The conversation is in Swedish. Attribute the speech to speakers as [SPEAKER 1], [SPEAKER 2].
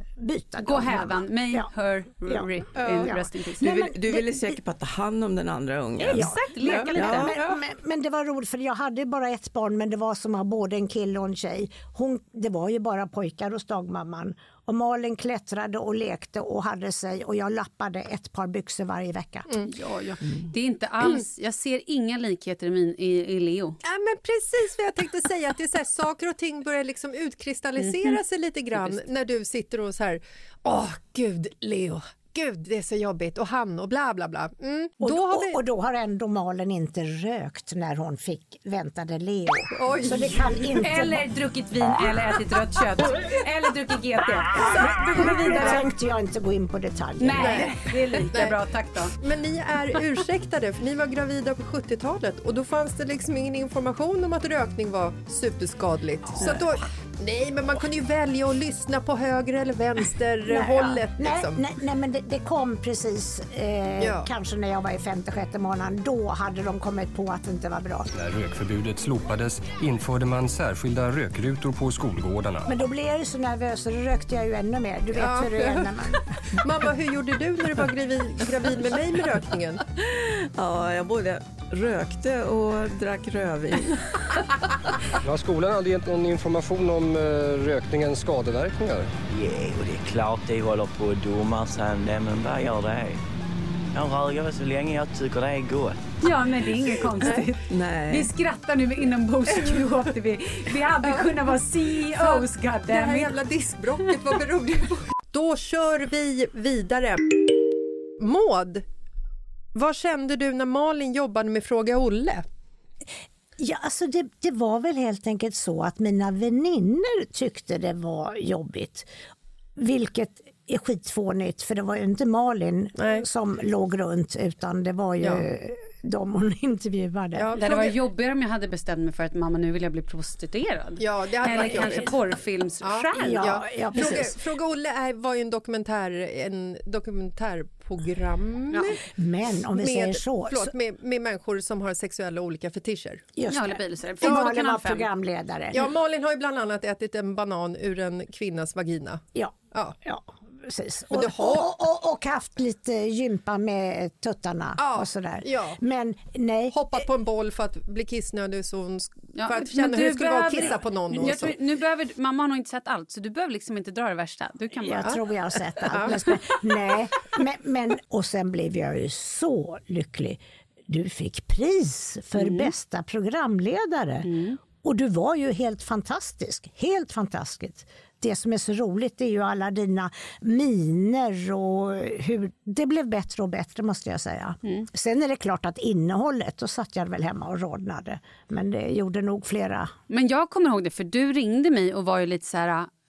[SPEAKER 1] byta
[SPEAKER 2] Gå may
[SPEAKER 1] Ja.
[SPEAKER 2] her
[SPEAKER 1] Ja.
[SPEAKER 2] rip
[SPEAKER 1] Ja.
[SPEAKER 2] in
[SPEAKER 1] Ja.
[SPEAKER 2] rest in peace.
[SPEAKER 3] Du, vill, du
[SPEAKER 1] det-
[SPEAKER 3] ville säkert bara ta hand om den andra ungen.
[SPEAKER 2] Exakt, leka lite.
[SPEAKER 3] Ja.
[SPEAKER 1] Men, men, men det var roligt för jag hade bara ett barn men det var som att ha både en kille och en tjej. Hon, det var ju bara pojkar hos dagmamman. Och Malin klättrade och lekte och hade sig och jag lappade ett par byxor varje vecka.
[SPEAKER 2] Ja, ja. Det är inte alls, jag ser inga likheter i, min, i, i Leo.
[SPEAKER 4] Ja, men precis vad jag tänkte säga. Att det är så här, saker och ting börjar liksom utkristallisera sig lite grann när du sitter och så här, åh gud Leo, gud det är så jobbigt och han och bla bla bla. Mm.
[SPEAKER 1] Och,
[SPEAKER 4] Då
[SPEAKER 1] då
[SPEAKER 4] har vi...
[SPEAKER 1] och då har ändå Malin inte rökt när hon fick väntade Leo.
[SPEAKER 4] Oj.
[SPEAKER 1] Så det kan inte
[SPEAKER 2] Eller druckit vin eller ätit rött kött. Eller druckit GT. Så, då går vi vidare.
[SPEAKER 1] tänkte jag inte gå in på detaljer.
[SPEAKER 2] Nej, det är lika
[SPEAKER 4] Nej.
[SPEAKER 2] bra. Tack då.
[SPEAKER 4] Men ni är ursäktade för ni var gravida på 70-talet och då fanns det liksom ingen information om att rökning var superskadligt. Så då, nej men man kunde ju välja att lyssna på höger eller vänster
[SPEAKER 1] Nej,
[SPEAKER 4] hållet
[SPEAKER 1] ja.
[SPEAKER 4] liksom.
[SPEAKER 1] nej, nej, nej, men det, det kom precis, eh,
[SPEAKER 4] Ja.
[SPEAKER 1] kanske när jag var i femte, sjätte månaden. Då hade de kommit på att det inte var bra.
[SPEAKER 5] När rökförbudet slopades införde man särskilda rökrutor på skolgårdarna.
[SPEAKER 1] Men då blev jag ju så nervös och då rökte jag ju ännu mer. Du vet
[SPEAKER 4] Ja.
[SPEAKER 1] hur det är när man...
[SPEAKER 4] Mamma, hur gjorde du när du var gravid, gravid med mig med rökningen?
[SPEAKER 3] Ja, jag både rökte och drack rödvin.
[SPEAKER 5] Ja, skolan hade gett någon information om eh, rökningens skadeverkningar.
[SPEAKER 6] Jo, det är klart de håller på att dumma sig men vad gör det? Jag röker väl så länge jag tycker det är gott.
[SPEAKER 2] Ja, men det är inget konstigt.
[SPEAKER 3] Nej.
[SPEAKER 2] Vi skrattar nu inombords. Gud, vad vi, vi hade kunnat vara CEOs,
[SPEAKER 4] Det här
[SPEAKER 2] goddammit.
[SPEAKER 4] jävla diskbrocket, vad beror det på? Då kör vi vidare. Maud, vad kände du när Malin jobbade med Fråga Olle?
[SPEAKER 1] Ja, alltså det, det var väl helt enkelt så att mina vänner tyckte det var jobbigt. Vilket är skitfånigt för det var ju inte Malin som låg runt utan det var ju
[SPEAKER 2] Ja.
[SPEAKER 1] De hon intervjuade.
[SPEAKER 2] det hade varit jobbigare om jag hade bestämt mig för att mamma nu vill jag bli prostituerad.
[SPEAKER 4] Ja, det hade
[SPEAKER 2] Eller
[SPEAKER 4] varit
[SPEAKER 2] kanske porrfilmsstjärna.
[SPEAKER 4] Fråga, Fråga Olle är, var ju en dokumentär, en dokumentärprogram.
[SPEAKER 1] Men om vi säger så-
[SPEAKER 4] Förlåt,
[SPEAKER 1] så-
[SPEAKER 4] med, med människor som har sexuella olika fetischer.
[SPEAKER 1] Just
[SPEAKER 2] Ja,
[SPEAKER 1] det.
[SPEAKER 2] eller.
[SPEAKER 1] Och
[SPEAKER 2] Från
[SPEAKER 1] Malin var programledare.
[SPEAKER 4] Ja, Malin har ju bland annat ätit en banan ur en kvinnas vagina.
[SPEAKER 1] Ja.
[SPEAKER 4] Ja.
[SPEAKER 1] ja precis. Och,
[SPEAKER 4] har-
[SPEAKER 1] och, och, och haft lite gympa med tuttarna och sådär.
[SPEAKER 4] Ja.
[SPEAKER 1] Men nej.
[SPEAKER 4] Hoppat på en boll för att bli kissnödig så hon,
[SPEAKER 2] Ja,
[SPEAKER 4] för att känna hur
[SPEAKER 2] du
[SPEAKER 4] det skulle vara att kissa på någon. Och
[SPEAKER 2] Jag
[SPEAKER 4] så.
[SPEAKER 2] tror, nu behöver, mamma har nog inte sett allt, så du behöver liksom inte dra det värsta. Du kan bara...
[SPEAKER 1] Jag tror jag har sett allt. Men, nej, men, men, och sen blev jag ju så lycklig. Du fick pris för
[SPEAKER 2] Mm.
[SPEAKER 1] bästa programledare. Och du var ju helt fantastisk. Helt fantastisk. Det som är så roligt är ju alla dina miner och hur det blev bättre och bättre måste jag säga.
[SPEAKER 2] Mm.
[SPEAKER 1] Sen är det klart att innehållet, då satt jag väl hemma och rodnade. Men det gjorde nog flera.
[SPEAKER 2] Men jag kommer ihåg det, för du ringde mig och var ju lite så här